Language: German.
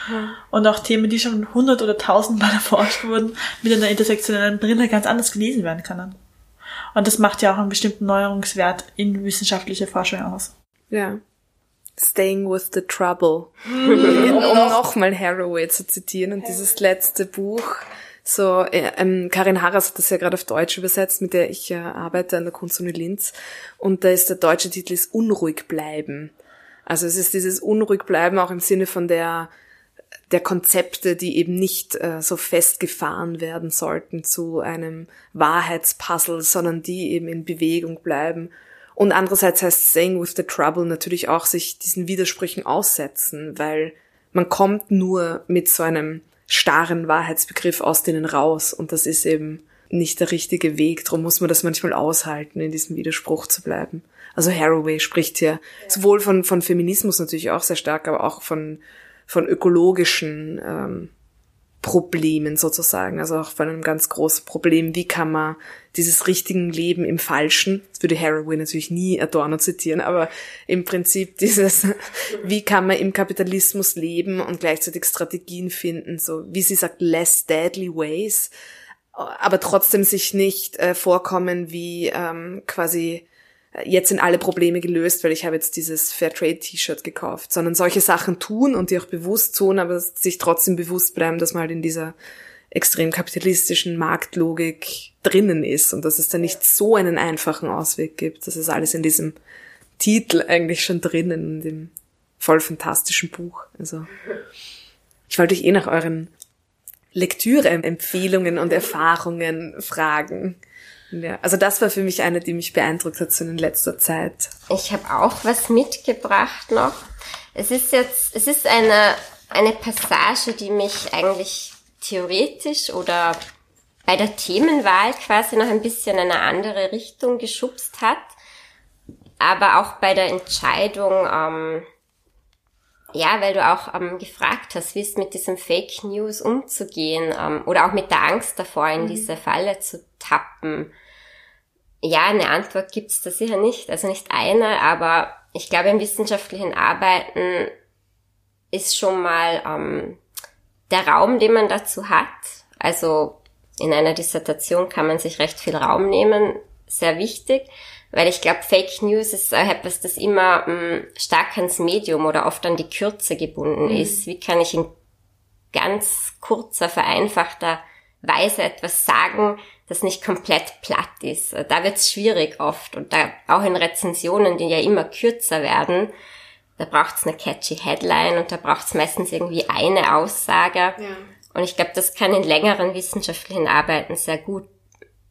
Mhm. Und auch Themen, die schon hundert oder tausendmal erforscht wurden, mit einer intersektionellen Brille ganz anders gelesen werden können. Und das macht ja auch einen bestimmten Neuerungswert in wissenschaftlicher Forschung aus. Ja. Staying with the Trouble. um nochmal Haraway zu zitieren und dieses letzte Buch. So, äh, ähm, Karin Harras hat das ja gerade auf Deutsch übersetzt, mit der ich äh, arbeite an der Kunstuni Linz. Und da ist der deutsche Titel ist Unruhig bleiben. Also es ist dieses Unruhig bleiben auch im Sinne von der der Konzepte, die eben nicht äh, so festgefahren werden sollten zu einem Wahrheitspuzzle, sondern die eben in Bewegung bleiben und andererseits heißt Saying with the Trouble natürlich auch sich diesen Widersprüchen aussetzen, weil man kommt nur mit so einem starren Wahrheitsbegriff aus denen raus und das ist eben nicht der richtige Weg. Darum muss man das manchmal aushalten, in diesem Widerspruch zu bleiben. Also Haraway spricht hier sowohl von, von Feminismus natürlich auch sehr stark, aber auch von, von ökologischen ähm, Problemen sozusagen, also auch von einem ganz großen Problem, wie kann man dieses richtigen Leben im Falschen, das würde Haraway natürlich nie Adorno zitieren, aber im Prinzip dieses, wie kann man im Kapitalismus leben und gleichzeitig Strategien finden, so wie sie sagt, less deadly ways, aber trotzdem sich nicht äh, vorkommen wie ähm, quasi jetzt sind alle Probleme gelöst, weil ich habe jetzt dieses Fairtrade-T-Shirt gekauft, sondern solche Sachen tun und die auch bewusst tun, aber sich trotzdem bewusst bleiben, dass man halt in dieser extrem kapitalistischen Marktlogik drinnen ist und dass es da nicht so einen einfachen Ausweg gibt. Das ist alles in diesem Titel eigentlich schon drinnen, in dem voll fantastischen Buch. Also ich wollte euch eh nach euren Lektüre-Empfehlungen und Erfahrungen fragen. Ja, also das war für mich eine, die mich beeindruckt hat so in letzter Zeit. Ich habe auch was mitgebracht noch. Es ist jetzt, es ist eine, eine Passage, die mich eigentlich theoretisch oder bei der Themenwahl quasi noch ein bisschen in eine andere Richtung geschubst hat. Aber auch bei der Entscheidung, ähm, ja, weil du auch ähm, gefragt hast, wie es mit diesem Fake News umzugehen ähm, oder auch mit der Angst davor, in mhm. diese Falle zu tappen. Ja, eine Antwort gibt's da sicher nicht, also nicht eine, aber ich glaube, im wissenschaftlichen Arbeiten ist schon mal ähm, der Raum, den man dazu hat. Also in einer Dissertation kann man sich recht viel Raum nehmen, sehr wichtig. Weil ich glaube, Fake News ist etwas, das immer ähm, stark ans Medium oder oft an die Kürze gebunden mhm. ist. Wie kann ich in ganz kurzer, vereinfachter Weise etwas sagen, das nicht komplett platt ist. Da wird es schwierig oft. Und da auch in Rezensionen, die ja immer kürzer werden, da braucht es eine catchy Headline und da braucht es meistens irgendwie eine Aussage. Ja. Und ich glaube, das kann in längeren wissenschaftlichen Arbeiten sehr gut